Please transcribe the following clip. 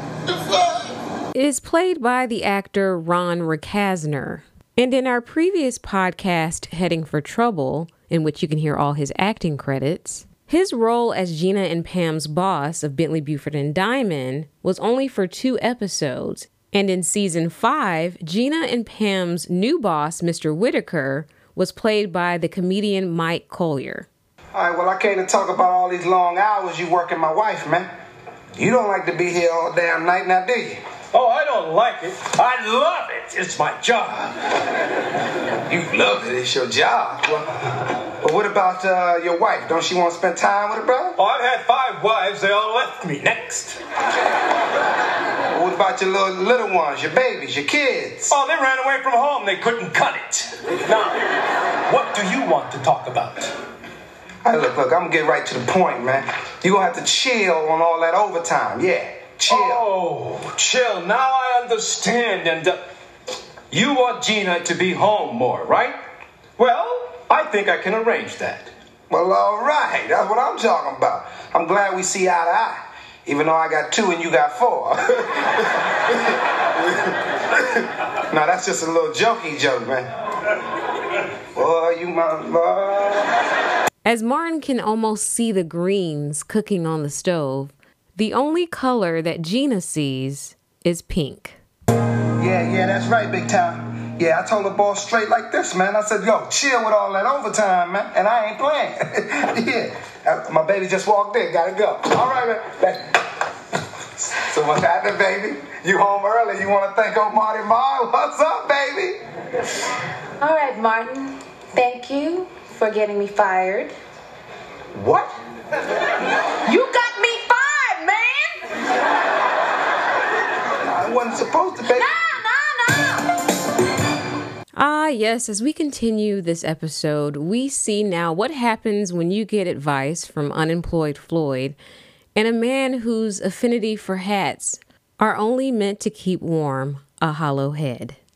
is played by the actor Ron Recasner. And in our previous podcast, Heading for Trouble, in which you can hear all his acting credits, his role as Gina and Pam's boss of Bentley Buford and Diamond was only for two episodes. And in season five, Gina and Pam's new boss, Mr. Whitaker, was played by the comedian Mike Colyar. All right, well, I came to talk about all these long hours you working my wife, man. You don't like to be here all damn night, now, do you? Oh, I don't like it. I love it. It's my job. You love it. It's your job. Well, but what about uh, your wife? Don't she want to spend time with her brother? Oh, I've had five wives. They all left me. Next. What about your little little ones, your babies, your kids? Oh, they ran away from home. They couldn't cut it. Now, what do you want to talk about? Hey, look, look, I'm gonna get right to the point, man. You're gonna have to chill on all that overtime. Yeah, chill. Oh, chill. Now I understand. And uh, you want Gina to be home more, right? Well, I think I can arrange that. Well, all right. That's what I'm talking about. I'm glad we see eye to eye. Even though I got two and you got four. now that's just a little jokey joke, man. Boy, you my boy. As Martin can almost see the greens cooking on the stove, the only color that Gina sees is pink. Yeah, yeah, that's right, big time. Yeah, I told the boss straight like this, man. I said, yo, chill with all that overtime, man. And I ain't playing. yeah. Uh, My baby just walked in. Gotta go. All right, man. Back. So what's happening, baby? You home early. You want to thank old Marty Marr? What's up, baby? All right, Martin. Thank you for getting me fired. What? You got me fired, man! I wasn't supposed to, baby. Ah, yes, as we continue this episode, we see now what happens when you get advice from unemployed Floyd and a man whose affinity for hats are only meant to keep warm a hollow head.